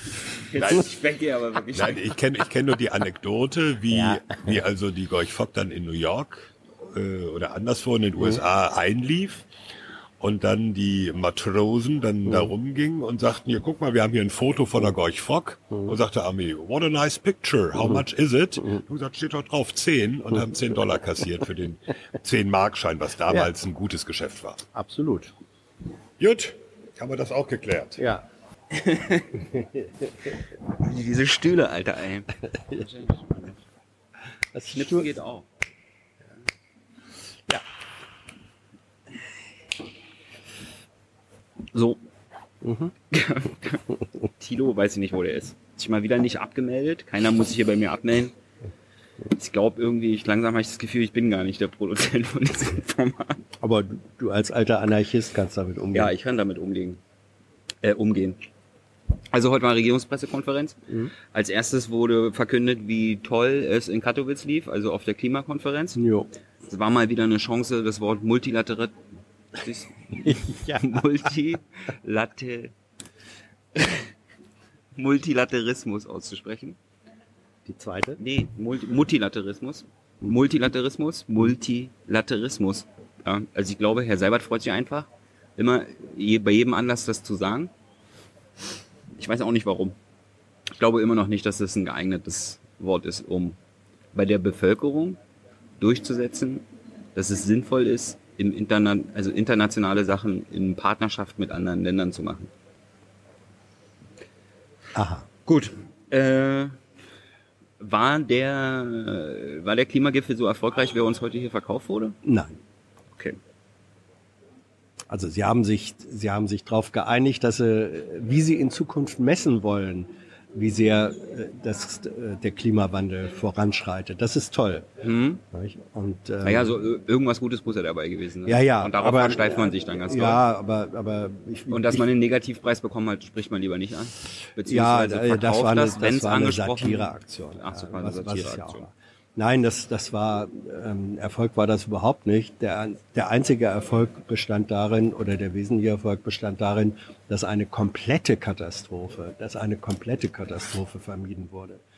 Jetzt Nein. schmecke aber wirklich. Nein, ich kenne ich kenn nur die Anekdote, wie, Ja. wie also die Gorch Fock dann in New York äh, oder anderswo in den USA einlief und dann die Matrosen dann da rumgingen und sagten, hier, guck mal, wir haben hier ein Foto von der Gorch Fock. Und sagte Ami, what a nice picture, how much is it? Und gesagt, steht doch drauf 10 und haben 10 Dollar kassiert für den 10 Markschein, was damals ein gutes Geschäft war. Absolut. Gut, haben wir das auch geklärt. Ja. Diese Stühle, Alter, ey. Das Schnipsen geht auch. So. Tilo, weiß ich nicht, wo der ist. Sich mal wieder nicht abgemeldet. Keiner muss sich hier bei mir abmelden. Ich glaube irgendwie, ich langsam habe ich das Gefühl, ich bin gar nicht der Produzent von diesem Format. Aber du, du als alter Anarchist kannst damit umgehen. Ja, ich kann damit umgehen. Äh, umgehen. Also heute war Regierungspressekonferenz. Als erstes wurde verkündet, wie toll es in Katowice lief, also auf der Klimakonferenz. Jo. Es war mal wieder eine Chance, das Wort Multilateral ja. Multilater Multilaterismus auszusprechen. Die zweite. Nee, Multi Multilaterismus. Multilaterismus, Multilaterismus. Ja, also ich glaube, Herr Seibert freut sich einfach, immer je, bei jedem Anlass das zu sagen. Ich weiß auch nicht warum. Ich glaube immer noch nicht, dass es ein geeignetes Wort ist, um bei der Bevölkerung durchzusetzen, dass es sinnvoll ist, im Interna also internationale Sachen in Partnerschaft mit anderen Ländern zu machen. Aha. Gut. Äh, war der war der Klimagipfel so erfolgreich, wie er uns heute hier verkauft wurde? Nein. Okay. Also sie haben sich, sie haben sich darauf geeinigt, dass sie, wie sie in Zukunft messen wollen, wie sehr äh, das, äh, der Klimawandel voranschreitet. Das ist toll. Hm? nicht? Und, ähm, Naja, so äh, irgendwas Gutes muss ja dabei gewesen sein. ja, ja. Und darauf versteift man sich dann ganz. Ja, aber, aber ich, Und dass ich, man den Negativpreis bekommen hat, spricht man lieber nicht an. ja, Beziehungsweise äh, das verkauft war eine, das, das war eine angesprochen- Satireaktion. Ach so, ja, war eine was- was ja Satireaktion. Nein, das, das war, ähm, Erfolg war das überhaupt nicht. Der, der einzige Erfolg bestand darin, oder der wesentliche Erfolg bestand darin, dass eine komplette Katastrophe, dass eine komplette Katastrophe vermieden wurde.